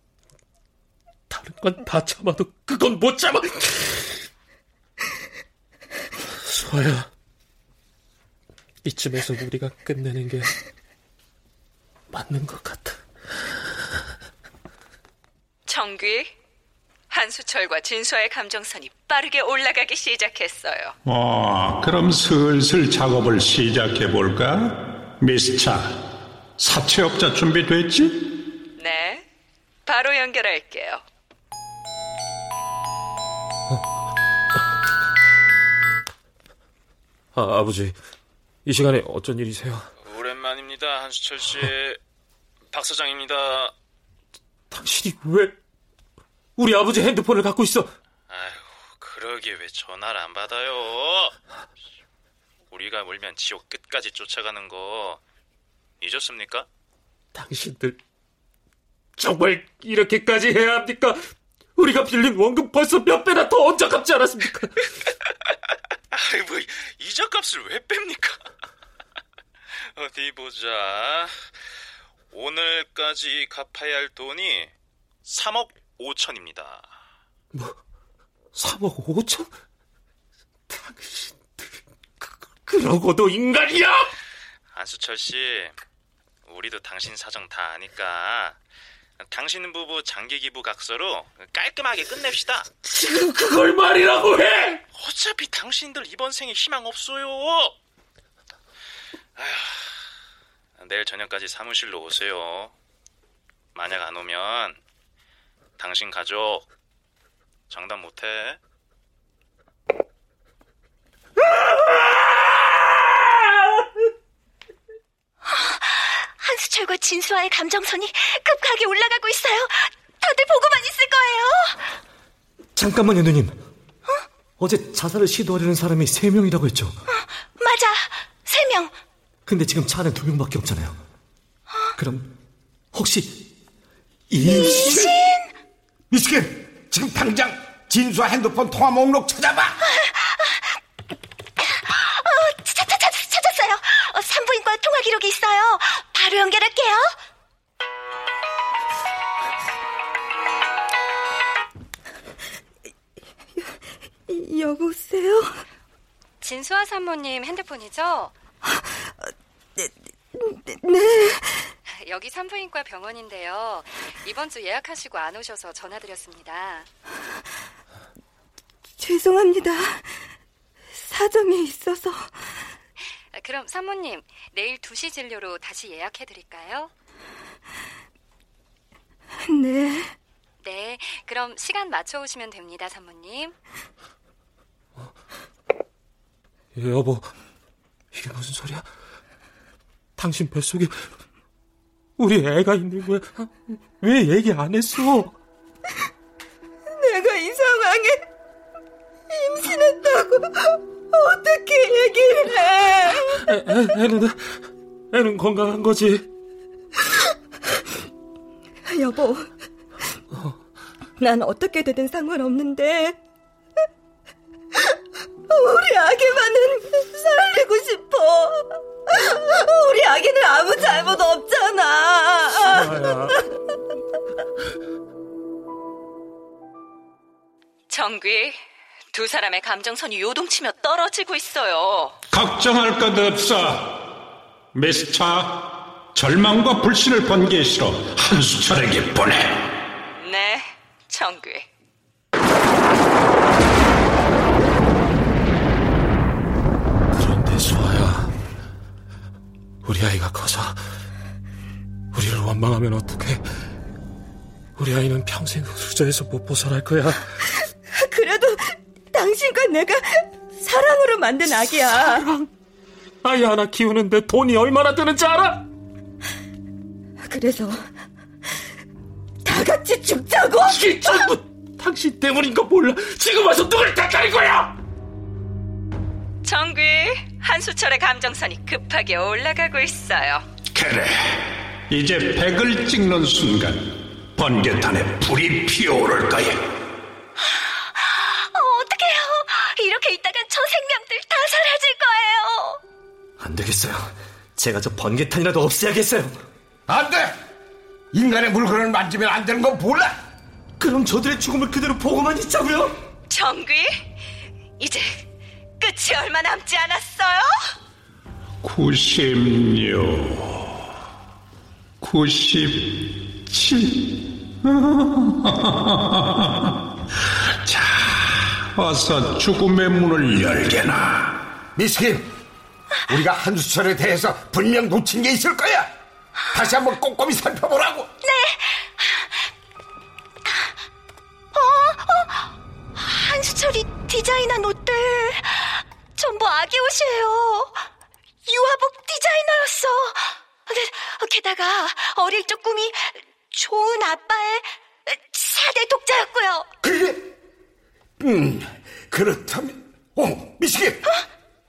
다른 건 다 참아도 그건 못 참아. 수아야, 이쯤에서 우리가 끝내는 게 맞는 것 같아. 정귀, 한수철과 진수의 감정선이 빠르게 올라가기 시작했어요. 어, 그럼 슬슬 작업을 시작해 볼까? 미스차, 사채업자 준비됐지? 네, 바로 연결할게요. 아, 아버지, 이 시간에 어쩐 일이세요? 오랜만입니다, 한수철 씨. 박 사장입니다. 당신이 왜 우리 아버지 핸드폰을 갖고 있어? 아휴, 그러게 왜 전화를 안 받아요? 우리가 몰면 지옥 끝까지 쫓아가는 거 잊었습니까? 당신들 정말 이렇게까지 해야 합니까? 우리가 빌린 원금 벌써 몇 배나 더 얹어 갚지 않았습니까? 아이 뭐 이자 값을 왜 뺍니까? 어디 보자. 오늘까지 갚아야 할 돈이 3억 5천입니다. 뭐 3억 5천? 당신들 그, 그러고도 인간이야? 안수철 씨, 우리도 당신 사정 다 아니까 당신 부부 장기 기부 각서로 깔끔하게 끝냅시다. 지금 그걸 말이라고 해? 어차피 당신들 이번 생에 희망 없어요. 아휴, 내일 저녁까지 사무실로 오세요. 만약 안 오면 당신 가족 장담 못해. 한수철과 진수와의 감정선이 급하게 올라가고 있어요. 다들 보고만 있을 거예요. 잠깐만요, 누님. 어? 제 자살을 시도하려는 사람이 세 명이라고 했죠. 맞아, 세 명. 근데 지금 차 안에 두 명밖에 없잖아요. 그럼 혹시 임신? 미스킨 지금 당장 진수와 핸드폰 통화 목록 찾아봐. 산모님 핸드폰이죠? 네, 네. 여기 산부인과 병원인데요. 이번 주 예약하시고 안 오셔서 전화드렸습니다. 죄송합니다. 사정이 있어서. 그럼 산모님, 내일 2시 진료로 다시 예약해드릴까요? 네. 네, 그럼 시간 맞춰 오시면 됩니다, 산모님. 여보, 이게 무슨 소리야? 당신 뱃속에 우리 애가 있는 거야? 왜 얘기 안 했어? 내가 이 상황에 임신했다고 어떻게 얘기를 해? 애, 애, 애는 애는 건강한 거지. 여보, 난 어떻게 되든 상관없는데 우리 아기만은 살리고 싶어. 우리 아기는 아무 잘못 없잖아. 정귀, 두 사람의 감정선이 요동치며 떨어지고 있어요. 걱정할 것 없어. 미스터, 절망과 불신을 번개에 실어 한수철에게 보내. 네, 정귀. 그런데 수아야, 우리 아이가 커서 우리를 원망하면 어떡해? 우리 아이는 평생 후자에서 못 벗어날 거야. 그래도 당신과 내가 사랑으로 만든 아기야. 사랑? 아이 하나 키우는데 돈이 얼마나 드는지 알아? 그래서 다 같이 죽자고? 이게 전부 당신 때문인 거 몰라. 지금 와서 누굴 탓하는 거야? 정귀, 한수철의 감정선이 급하게 올라가고 있어요. 그래. 이제 백을 찍는 순간 번개탄에 불이 피어오를 거야. 어, 어떡해요. 이렇게 있다간 저 생명들 다 사라질 거예요. 안 되겠어요. 제가 저 번개탄이라도 없애야겠어요. 안 돼! 인간의 물건을 만지면 안 되는 건 몰라! 그럼 저들의 죽음을 그대로 보고만 있자고요? 정귀, 이제 끝이 얼마 남지 않았어요? 96 97 자, 어서 죽음의 문을 열게나. 미스킨, 우리가 한수철에 대해서 분명 놓친 게 있을 거야. 다시 한번 꼼꼼히 살펴보라고. 네. 어, 어, 한수철이 디자인한 옷들 전부 아기 옷이에요. 유아복 디자이너였어. 네, 게다가 어릴 적 꿈이 좋은 아빠의 4대 독자였고요. 그게? 음, 그렇다면, 어, 미스킨.